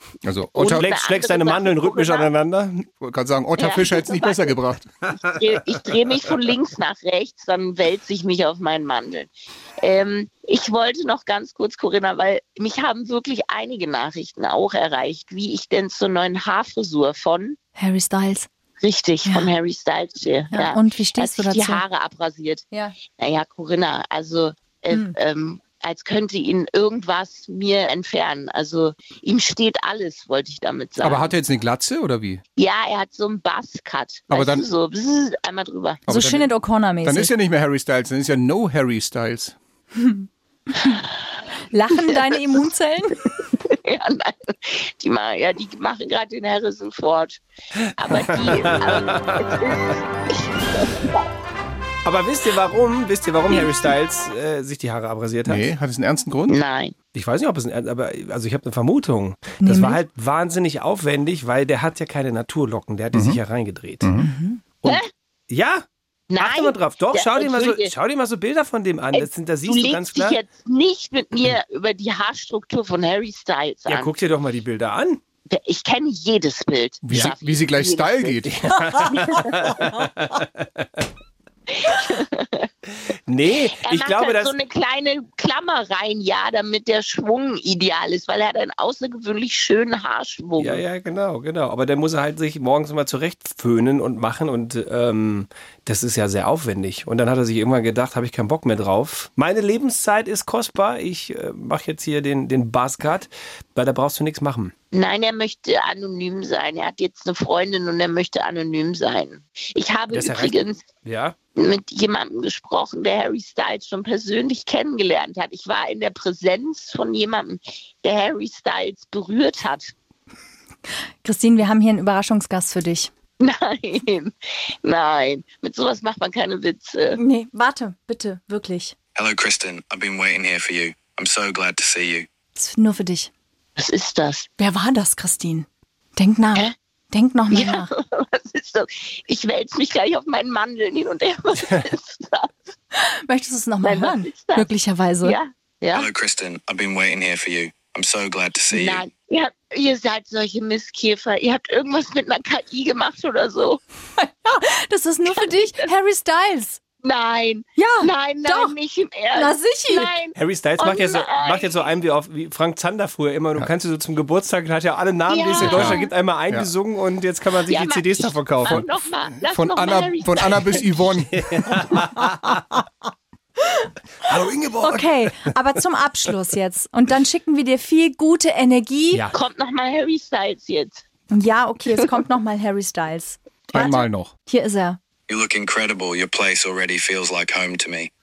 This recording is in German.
Also Und Otter, schlägst, schlägst deine andere Mandeln Sache, rhythmisch Corinna. aneinander? ich kann sagen, Otterfisch hätte es nicht besser gebracht. Dreh- Ich drehe mich von links nach rechts, dann wälze ich mich auf meinen Mandeln. Ähm, ich wollte noch ganz kurz, Corinna, weil mich haben wirklich einige Nachrichten auch erreicht, wie ich denn zur neuen Haarfrisur von, Harry Styles. richtig, von Harry Styles stehe. Ja, und wie stehst Als du ich die dazu? Haare abrasiert. Ja. Naja, Corinna, also äh, Hm. ähm, als könnte ihn irgendwas mir entfernen. Also ihm steht alles, wollte ich damit sagen. Aber hat er jetzt eine Glatze oder wie? Ja, er hat so einen Bass-Cut. Aber weißt dann- Oh. du, so bzzz, einmal drüber. So Aber dann- Shinnet Dann ist O'Connor-mäßig. ja nicht mehr Harry Styles, dann ist ja No Harry Styles. Lachen deine Immunzellen? Ja, nein. Die machen, ja, die machen gerade den Harrison Ford. Aber die, Aber wisst ihr warum? Wisst ihr warum Harry Styles äh, sich die Haare abrasiert hat? Nee, hat es einen ernsten Grund? nein. ich weiß nicht, ob es ein Ernst, aber also ich habe eine Vermutung. Das war halt wahnsinnig aufwendig, weil der hat ja keine Naturlocken, der hat die sich ja reingedreht. Und, Hä? ja, achte Nein. mal drauf. Doch, Ja, schau dir mal so, Entschuldige. Äh, schau dir mal so Bilder von dem an. Das sind, da du siehst du legst ganz dich klar. jetzt nicht mit mir über die Haarstruktur von Harry Styles an. Ja, guck dir doch mal die Bilder an. Ich kenne jedes Bild. Wie, sie, wie sie gleich Jedes Style Bild. geht. Nee, Er ich macht glaube, halt dass so eine kleine Klammer rein, ja, damit der Schwung ideal ist, weil er hat einen außergewöhnlich schönen Haarschwung. Ja, ja, genau, genau. Aber der muss er halt sich morgens mal zurechtföhnen und machen und ähm, das ist ja sehr aufwendig. Und dann hat er sich irgendwann gedacht, habe ich keinen Bock mehr drauf. Meine Lebenszeit ist kostbar. Ich äh, mache jetzt hier den, den Buzzcut, weil da brauchst du nichts machen. Nein, er möchte anonym sein. Er hat jetzt eine Freundin und er möchte anonym sein. Ich habe Das erreicht- übrigens Ja? mit jemandem gesprochen, der Harry Styles schon persönlich kennengelernt hat. Ich war in der Präsenz von jemandem, der Harry Styles berührt hat. Christine, wir haben hier einen Überraschungsgast für dich. Nein, nein. Mit sowas macht man keine Witze. Nee, warte, bitte, wirklich. Hello, Kristen. I've been waiting here for you. I'm so glad to see you. Das ist nur für dich. Was ist das? Wer war das, Christine? Denk nach. Hä? Denk noch mal Ja, nach. was ist das? Ich wälze mich gleich auf meinen Mandeln hin und her. Was ist das? Möchtest du es noch mal Nein, was hören? ist das? Möglicherweise. Ja, ja. Hello, Kristen. I've been waiting here for you. I'm so glad to see you. Nein, ihr, habt, ihr seid solche Misskäfer. Ihr habt irgendwas mit einer KI gemacht oder so. Das ist nur für dich. Harry Styles. Nein. Ja, Nein, nein, doch. nicht im Ernst. Na, sicher. Nein. Harry Styles Oh macht, ja so, nein. macht ja so einen wie, auf, wie Frank Zander früher immer. Du kannst ja so zum Geburtstag, hat ja alle Namen, die es in Ja. Deutschland gibt, einmal eingesungen und jetzt kann man sich Ja, die mach CDs ich. davon kaufen. Mach noch mal. Lass Von noch mal Anna, Harry von Anna bis Yvonne. Hallo Ingeborg! Okay, aber zum Abschluss jetzt. Und dann schicken wir dir viel gute Energie. Ja. Kommt noch mal Harry Styles jetzt. Ja, okay, es kommt noch mal Harry Styles. Einmal noch. Hier ist er. You look incredible. Your place already feels like home to me.